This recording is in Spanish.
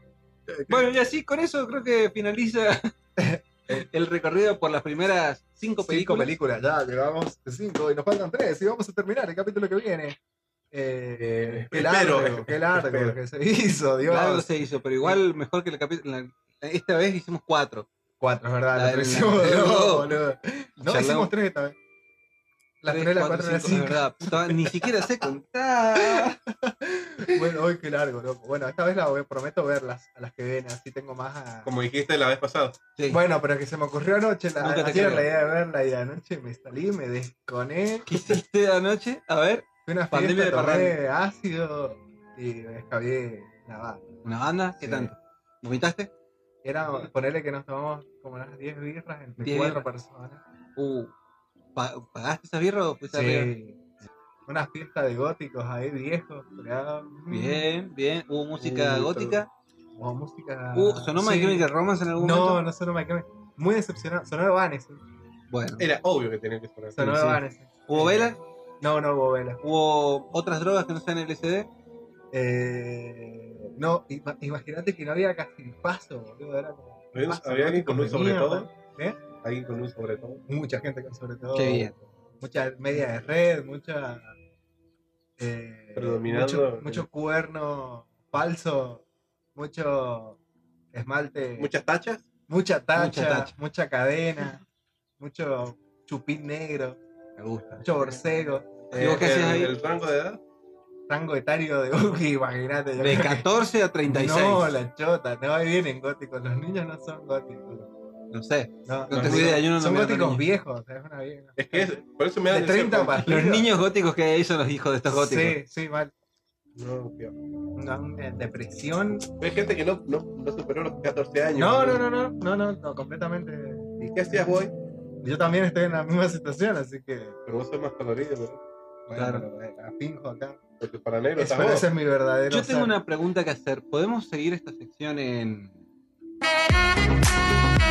Bueno, y así con eso creo que finaliza el recorrido por las primeras cinco Cinco películas. películas, ya llevamos cinco y nos faltan tres y vamos a terminar el capítulo que viene. Eh, qué Espero. largo, qué largo Espero. que se hizo, Dios. Claro, se hizo, pero igual mejor que el capítulo. Esta vez hicimos cuatro. Cuatro, es verdad, La la del- hicimos la- dos, no. boludo. No, Charlamos. hicimos tres esta vez. La Tres, primera, la cuatro, la cinco, es cinco. verdad, puta, ni siquiera sé contar. Bueno, hoy qué largo, loco. Bueno, esta vez la voy- prometo verlas, a las que ven, así tengo más a... como dijiste la vez pasada. Sí. Bueno, pero que se me ocurrió anoche, la, Nunca te ayer creo. la idea de verla y anoche me salí, me desconecté, ¿Qué hiciste anoche? A ver, fui a una Pandemia fiesta, de tomé ácido y me descabié la barra. una banda, ¿qué Sí. tanto? ¿Vomitaste? Era ponerle que nos tomamos como unas 10 birras entre 10 cuatro birras. personas. Uh, ¿pa- ¿Pagaste esa birra o fuiste arriba? Sí. Una fiesta de góticos ahí viejos, culiao. Bien, bien. ¿Hubo música Uh, gótica? O música. ¿Hubo Uh, ¿Sonó My Sí. Chemical Romance en algún No, momento? no sonó My Chemical. Muy decepcionado. Sonó Evanescence. Bueno. Era obvio que tenía que sonar. Sonó Sí. Evanescence. ¿Hubo velas? No, no hubo velas. ¿Hubo otras drogas que no sean LSD? Eh, no, ima- imagínate que no había casi paso, boludo. Era como. Había- paso había alguien gótico con un de sobre mierda. todo. pues. ¿Eh? Alguien con un sobre todo. Mucha gente con sobre todo. Qué bien. Mucha media de red, mucha. eh, Predominando- Mucho, mucho cuerno falso, mucho esmalte, Muchas tachas. mucha, tacha, mucha mucha tacha. cadena, mucho chupín negro, Me gusta. mucho borcego, ¿Y vos qué Eh, hacías el- ahí? El rango de edad. rango etario de Uki, imagínate. yo De creo que- 14 a 36. No, la chota, no vienen góticos, los niños no son góticos. No sé. No, No tengo son- idea, yo no son me meto en góticos niños. viejos, es una vieja. Es que es, por eso me de dan 30 para Los arriba. niños góticos que hay son los hijos de estos góticos. Sí, sí, mal. No, tío. Una, una depresión. Hay gente que no, no, no superó los 14 años. No, no, no, no, no, no, no, completamente. ¿Y qué hacías, boy? Yo también estoy en la misma situación, así que. Pero vos sos más colorido, ¿verdad? Bueno, Claro. pero, eh, la finjo acá. Porque para negro Es- está pero vos. ese es mi verdadero. Yo tengo ser. una pregunta que hacer. ¿Podemos seguir esta sección en.